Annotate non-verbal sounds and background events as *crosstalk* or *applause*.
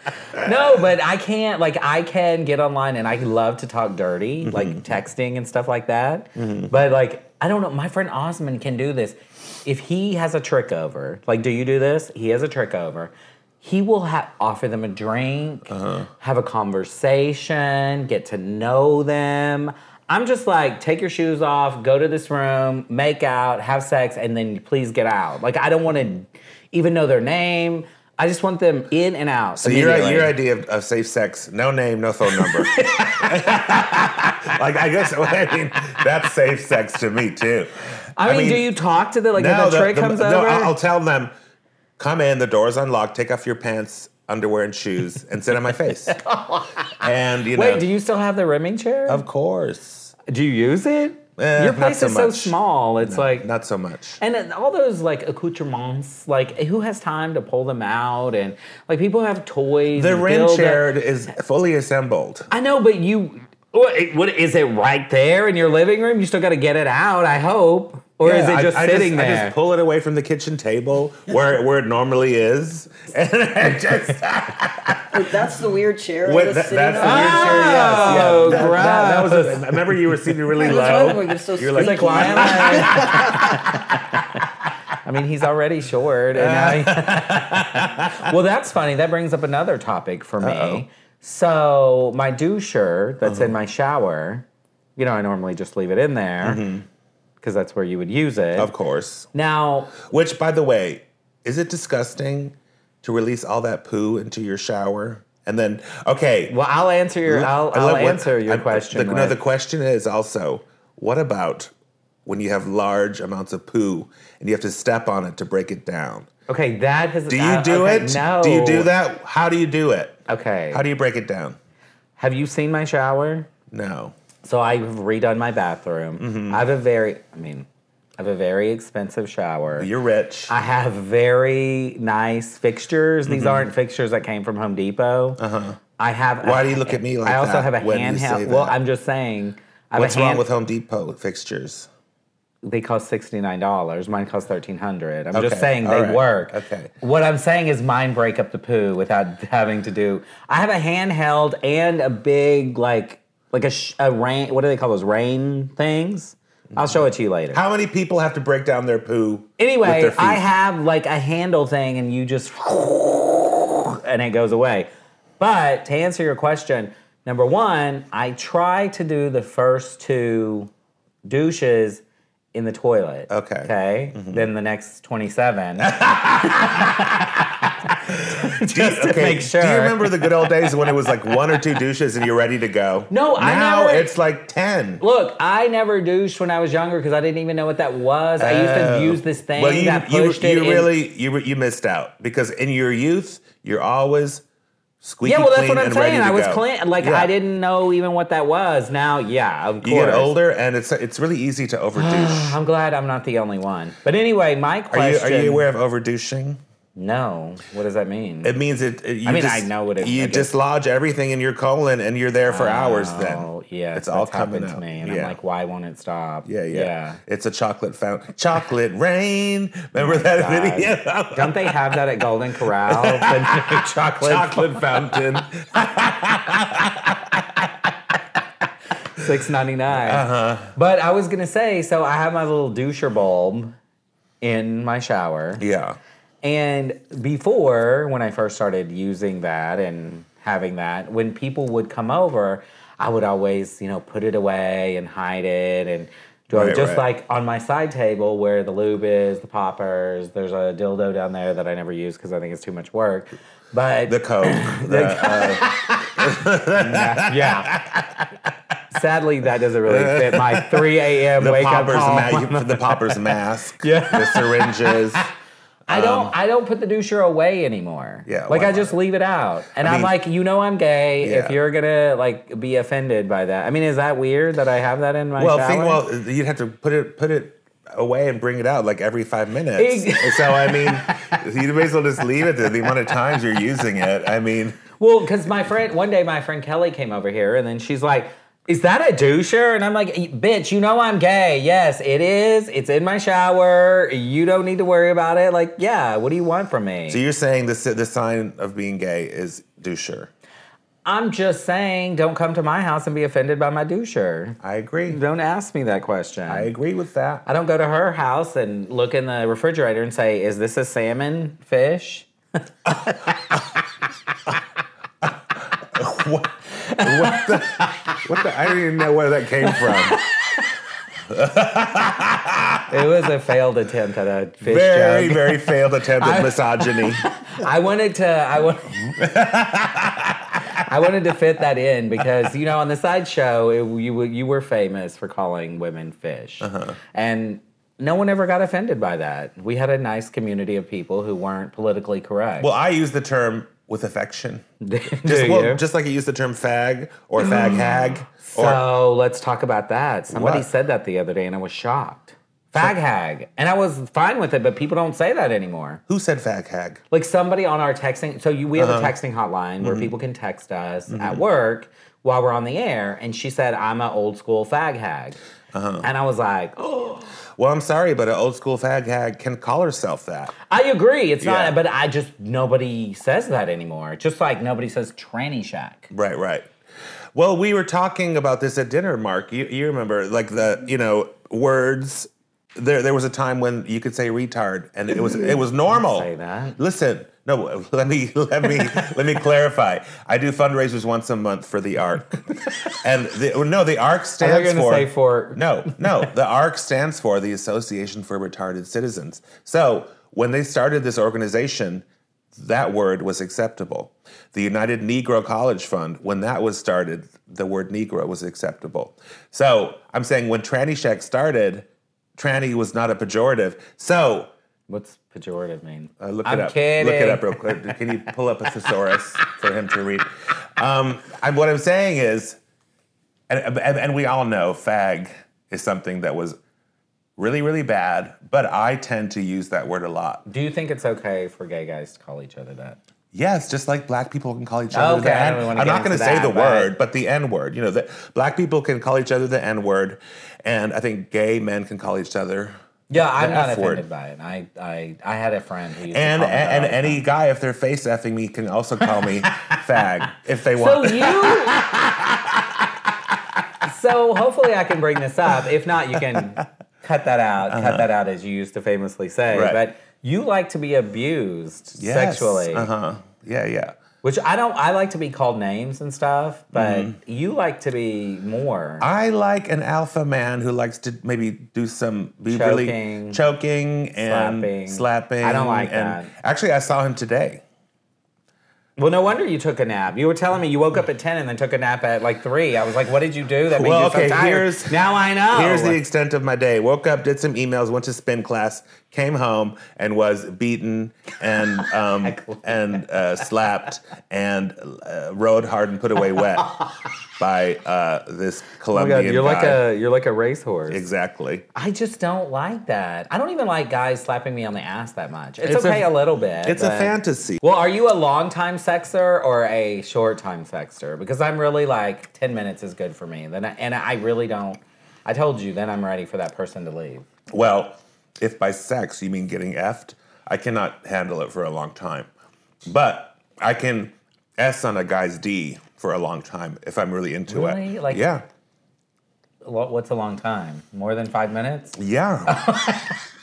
but I can't. Like, I can get online and I love to talk dirty, like texting and stuff like that. But, like, I don't know. My friend Osman can do this. If he has a trick over, like, do you do this? He has a trick over. He will ha- offer them a drink, have a conversation, get to know them. I'm just like, take your shoes off, go to this room, make out, have sex, and then please get out. Like, I don't want to even know their name. I just want them in and out. So your immediately. your idea of, of safe sex, no name, no phone *laughs* number. like I guess *laughs* I mean that's safe sex to me too. I mean, do you talk to them? Like, now if the, trick comes no, over? I'll, I'll tell them, come in, the door's unlocked, take off your pants, underwear, and shoes, and sit on my *laughs* face. and you know, Wait, do you still have the rimming chair? of course, do you use it? Eh, your not place so is so much. small. It's like not so much. And then all those like accoutrements, like who has time to pull them out? And like people have toys. The and rim build- chair is fully assembled. I know, but you, what, it- what is it right there in your living room? You still got to get it out. I hope, or is Yeah, it just I, I sitting I there? just pull it away from the kitchen table where where it normally is, *laughs* and *laughs* I just Wait, that's the weird chair. Wait, I was that- sitting that's the on? weird oh, chair, yes, yeah. gross! That was a, I remember you were sitting *laughs* really What's wrong with low. you? You're so You're He's like, squeaky. why am I? *laughs* I mean, he's already short, and *laughs* I. well, that's funny. That brings up another topic for me. So my doucher that's Uh-huh. in my shower, you know, I normally just leave it in there because that's where you would use it. Mm-hmm. Of course. Now, Which, by the way, is it disgusting to release all that poo into your shower and then? Okay, well, I'll answer your. I'll, I I'll love what- answer your I- question. The, no, with- the question is also what about when you have large amounts of poo and you have to step on it to break it down? okay, that has. Do you I- do okay, it? No. Do you do that? How do you do it? Okay. How do you break it down? Have you seen my shower? No. So I've redone my bathroom. Mm-hmm. I have a very, I mean, I have a very expensive shower. You're rich. I have very nice fixtures. Mm-hmm. These aren't fixtures that came from Home Depot. Uh-huh. I have. a- Why do you look at me like I also that have a when you say handheld. Well, that? I'm just saying. I have What's a hand, wrong with Home Depot fixtures? They cost sixty nine dollars. Mine cost thirteen hundred. I'm Okay, just saying all they right, work. okay. What I'm saying is mine break up the poo without *laughs* having to do. I have a handheld and a big like like a, sh- a rain. What do they call those rain things? I'll show it to you later. How many people have to break down their poo? with Anyway, their feet? I have like a handle thing, and you just *laughs* and it goes away. But to answer your question, number one, I try to do the first two douches in the toilet. Okay. Mm-hmm. Okay. Then the next twenty-seven. *laughs* *laughs* just to make sure. Do you remember the good old days when it was like one *laughs* or two douches and you're ready to go? No, now I never- it's like ten. Look, I never douched when I was younger because I didn't even know what that was. I used to use this thing Oh. well, you, that you, pushed it. you in- really you were- you missed out because in your youth you're always squeaky Yeah, well, that's clean what I'm and ready saying. to I was go. clean. Like Yeah. I didn't know even what that was. Now, yeah, of course. You get older and it's it's really easy to overdouche. *sighs* *sighs* I'm glad I'm not the only one. But anyway, my are you question. are you aware of overdouching? No. What does that mean? It means it. it- you I mean, just- I know what it- You I guess- dislodge everything in your colon, and you're there for hours. Then, Oh, yeah, it's all that's happened coming to out. me, and I'm Yeah. like, why won't it stop? Yeah, yeah, It's a chocolate fountain. Chocolate rain. Remember Oh God. that video? Don't they have that *laughs* at Golden Corral? The new *laughs* chocolate. chocolate fountain. six ninety nine. Uh-huh. But I was gonna say, so I have my little doucher bulb in my shower. Yeah. And before, when I first started using that and having that, when people would come over, I would always, you know, put it away and hide it and Do I Right, just right. like on my side table where the lube is, the poppers? There's a dildo down there that I never use because I think it's too much work. But The Coke. the, *laughs* yeah. *laughs* Sadly, that doesn't really fit my 3 a.m. the wake popper's, up call. ma- the popper's mask. *laughs* Yeah. The *laughs* syringes. I don't. I don't put the doucher away anymore. Um, Yeah, like why I just not? leave it out, and I am mean- like, you know, I'm gay. If Yeah. you're gonna like be offended by that, I mean, is that weird that I have that in my Well, shower? think, well, you'd have to put it put it away and bring it out like every five minutes. Ex- And so I *laughs* mean, you may as well just leave it there. The amount of times you're using it, I mean, Well, because my friend, one day my friend Kelly came over here, and then she's like, "Is that a doucher?" And I'm like, "Bitch, you know I'm gay. Yes, it is. It's in my shower. You don't need to worry about it. Like, yeah, what do you want from me?" so you're saying the si- the sign of being gay is doucher. I'm just saying, don't come to my house and be offended by my doucher. I agree. Don't ask me that question. I agree with that. *laughs* I don't go to her house and look in the refrigerator and say, "Is this a salmon fish?" What the, I don't even know where that came from. It was a failed attempt at a *laughs* fish very, *laughs* joke. very failed attempt at *laughs* misogyny. I wanted to. I want. *laughs* I wanted to fit that in because you know on the sideshow it, you were- you were famous for calling women fish, Uh-huh. and no one ever got offended by that. We had a nice community of people who weren't politically correct. *laughs* Well, I use the term with affection. Do Just, you? Mm. well, just like you use the term fag or fag hag. Or, so let's talk about that. Somebody What? said that the other day, and I was shocked. Fag hag, and I was fine with it, but people don't say that anymore. who said fag hag? like somebody on our texting so you, we have Uh-huh. a texting hotline Mm-hmm. where people can text us at work while we're on the air and she said i'm an old school fag hag Uh-huh. and i was like "Oh, Well, I'm sorry, but an old school fag hag can call herself that. i agree it's Yeah. not but i just nobody says that anymore just like nobody says tranny shack Right, right. Well, we were talking about this at dinner, Mark. You, you remember, like the you know words. There, there was a time when you could say retard, and it was it was normal. Mm-hmm. say that. Listen, no, *laughs* let me let *laughs* me let me clarify. I do fundraisers once a month for the ARC, and the, no, the ARC thought stands you were gonna for say for- no, no. The ARC stands for the Association for Retarded Citizens. So when they started this organization, that word was acceptable. The United Negro College Fund, when that was started, the word Negro was acceptable. So I'm saying when Tranny Shack started, tranny was not a pejorative. So what's pejorative mean uh, look I'm it up. kidding. Look it up real quick. Can you pull up a thesaurus for him to read? Um, I'm, what I'm saying is, and, and, and we all know fag is something that was really, really bad, but I tend to use that word a lot. do you think it's okay for gay guys to call each other that Yes, just like black people can call each other Okay, the I N. don't really wanna I'm get not going to into say that, the but- word, but the N word. You know, that black people can call each other the N word, and I think gay men can call each other yeah i'm The not F word. offended by it i i i had a friend who used And to call me that and, all the any guy, if they're face effing me, can also call *laughs* me fag if they So want. you. *laughs* so hopefully I can bring this up. If not, you can cut that out. Cut that out, as you used to famously say. Uh-huh. Right. But you like to be abused sexually, Uh huh. Yeah, yeah. which I don't. I like to be called names and stuff, but Mm-hmm. you like to be more. I like an alpha man who likes to maybe do some be really Choking. choking and Slapping. slapping. I don't like and, that. Actually, I saw him today. well, no wonder you took a nap. You were telling me you woke up at ten and then took a nap at like three. I was like, "What did you do that made Well, you so okay, tired?" here's- now I know. Here's the extent of my day. Woke up, did some emails, went to spin class, came home, and was beaten *laughs* and um, and uh, slapped and uh, rode hard and put away *laughs* wet by uh, this Oh my Colombian God, you're guy. like a you're like a racehorse. exactly. I just don't like that. I don't even like guys slapping me on the ass that much. It's, It's a- okay a, little bit. It's a but- fantasy. Well, are you a long time sexer or a short time sexer? Because I'm really like ten minutes is good for me. Then I, and I really don't. I told you. Then I'm ready for that person to leave. Well, if by sex you mean getting effed, I cannot handle it for a long time. But I can S on a guy's D for a long time if I'm really into Really? it. Like- yeah. Lo- What's a long time? More than five minutes? Yeah. *laughs*